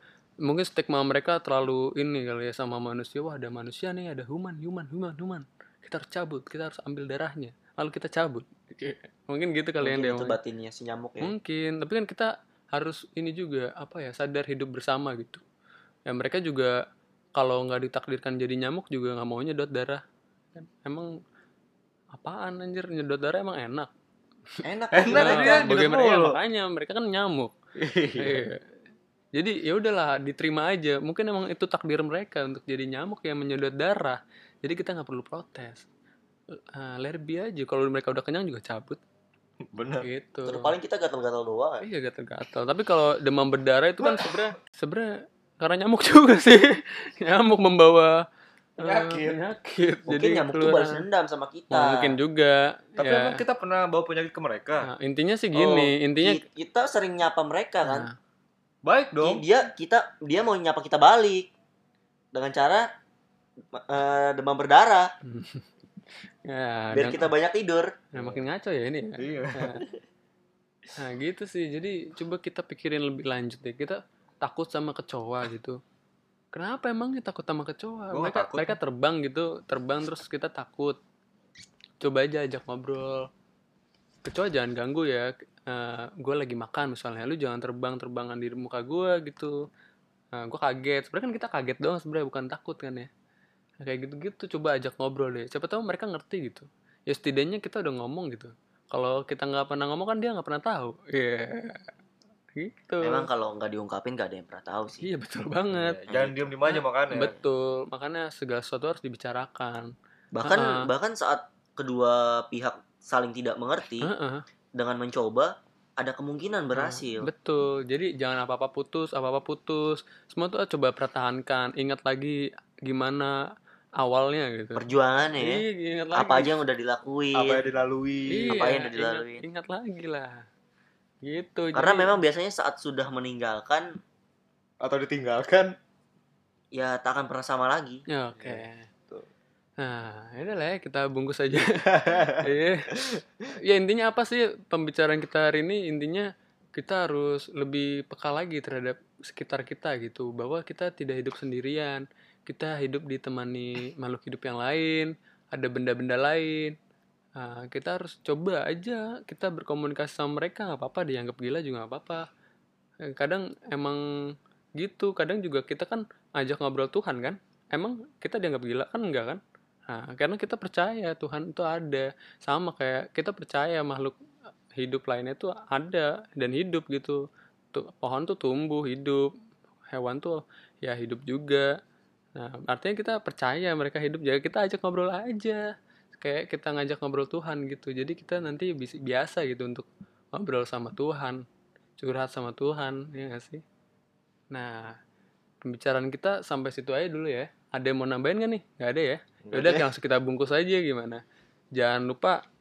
Mungkin stigma mereka terlalu ini kali ya sama manusia. Wah, ada manusia nih, ada human, human, human, human. Kita harus cabut, kita harus ambil darahnya. Lalu kita cabut. Iya. Mungkin gitu kali yang Mungkin dia itu omongin. batinnya si nyamuk ya. Mungkin, tapi kan kita harus ini juga apa ya, sadar hidup bersama gitu. Ya mereka juga kalau nggak ditakdirkan jadi nyamuk juga nggak mau nyedot darah. Kan, Emang apaan anjir nyedot darah emang enak. Eh, Enak. gitu. kan? Enak mereka. dia, nyedot bagaimana ya, mulu. makanya mereka kan nyamuk. Iya. Jadi ya udahlah diterima aja. Mungkin emang itu takdir mereka untuk jadi nyamuk yang menyedot darah. Jadi kita nggak perlu protes. Uh, let it be aja. Kalau mereka udah kenyang juga cabut Bener. gitu. Terus paling kita gatal-gatal doang. ya. Iya gatal-gatal. Tapi kalau demam berdarah itu kan sebenarnya sebenarnya karena nyamuk juga sih. nyamuk membawa uh, Penyakit. penyakit. Mungkin nyamuk tuh keluaran. balas dendam sama kita. Hmm, Mungkin juga. Tapi ya. emang kita pernah bawa penyakit ke mereka? Nah, intinya sih gini, intinya Ki- kita sering nyapa mereka kan. Nah, Baik Ki- dong. Dia kita dia mau Nah, nyapa kita balik dengan cara eh, demam berdarah. Ya, biar dan- kita banyak tidur dan makin ngaco ya ini. ya. Iya. Nah, nah, gitu sih. Jadi coba kita pikirin lebih lanjut deh. Kita takut sama kecoa gitu. Kenapa emangnya takut sama kecoa? Gua nggak mereka takut. mereka terbang gitu, terbang terus kita takut. Coba aja ajak ngobrol. Kecoa jangan ganggu ya. gue lagi makan misalnya, lu jangan terbang-terbangan di muka gue gitu. gue kaget. Sebenarnya kan kita kaget doang sebenarnya bukan takut kan ya. Nah, kayak gitu-gitu coba ajak ngobrol deh. Siapa tahu mereka ngerti gitu. Ya setidaknya kita udah ngomong gitu kalau kita nggak pernah ngomong kan dia nggak pernah tahu iya gitu memang kalau nggak diungkapin nggak ada yang pernah tahu sih iya betul banget Iya, Jangan diem diem aja iya. makanya. betul makanya segala sesuatu harus dibicarakan bahkan Heeh. bahkan saat kedua pihak saling tidak mengerti Heeh, dengan mencoba ada kemungkinan berhasil betul jadi jangan apa apa putus apa apa putus semua tuh coba pertahankan ingat lagi gimana awalnya gitu perjuangannya ya. iya ingat lagi apa aja yang udah dilakuin Apa yang dilalui? iya, apa yang udah ingat- dilaluin. ingat, lagi lah gitu karena jadi- memang biasanya saat sudah meninggalkan Atau ditinggalkan? ya tak akan pernah sama lagi ya, oke betul. Nah, ini lah ya, kita bungkus aja. Iya. ya intinya apa sih pembicaraan kita hari ini? Intinya kita harus lebih peka lagi terhadap sekitar kita gitu, bahwa kita tidak hidup sendirian. Kita hidup ditemani makhluk hidup yang lain, ada benda-benda lain. Nah, kita harus coba aja kita berkomunikasi sama mereka nggak apa-apa dianggap gila juga nggak apa-apa. Eh, Kadang emang gitu, kadang juga kita kan ajak ngobrol Tuhan kan. Emang kita dianggap gila kan enggak kan? Nah, karena kita percaya Tuhan itu ada. Sama kayak kita percaya makhluk eh, hidup lainnya itu ada dan hidup gitu. Tuh, pohon tuh tumbuh, hidup. Hewan tuh ya hidup juga. Nah, artinya kita percaya mereka hidup. Jadi kita ajak ngobrol aja. Kayak kita ngajak ngobrol Tuhan gitu. Jadi kita nanti bis- biasa gitu untuk ngobrol sama Tuhan. Curhat sama Tuhan, ya nggak sih? Nah, pembicaraan kita sampai situ aja dulu ya. Ada yang mau nambahin nggak nih? Nggak ada ya? Yaudah langsung kita bungkus aja gimana. Jangan lupa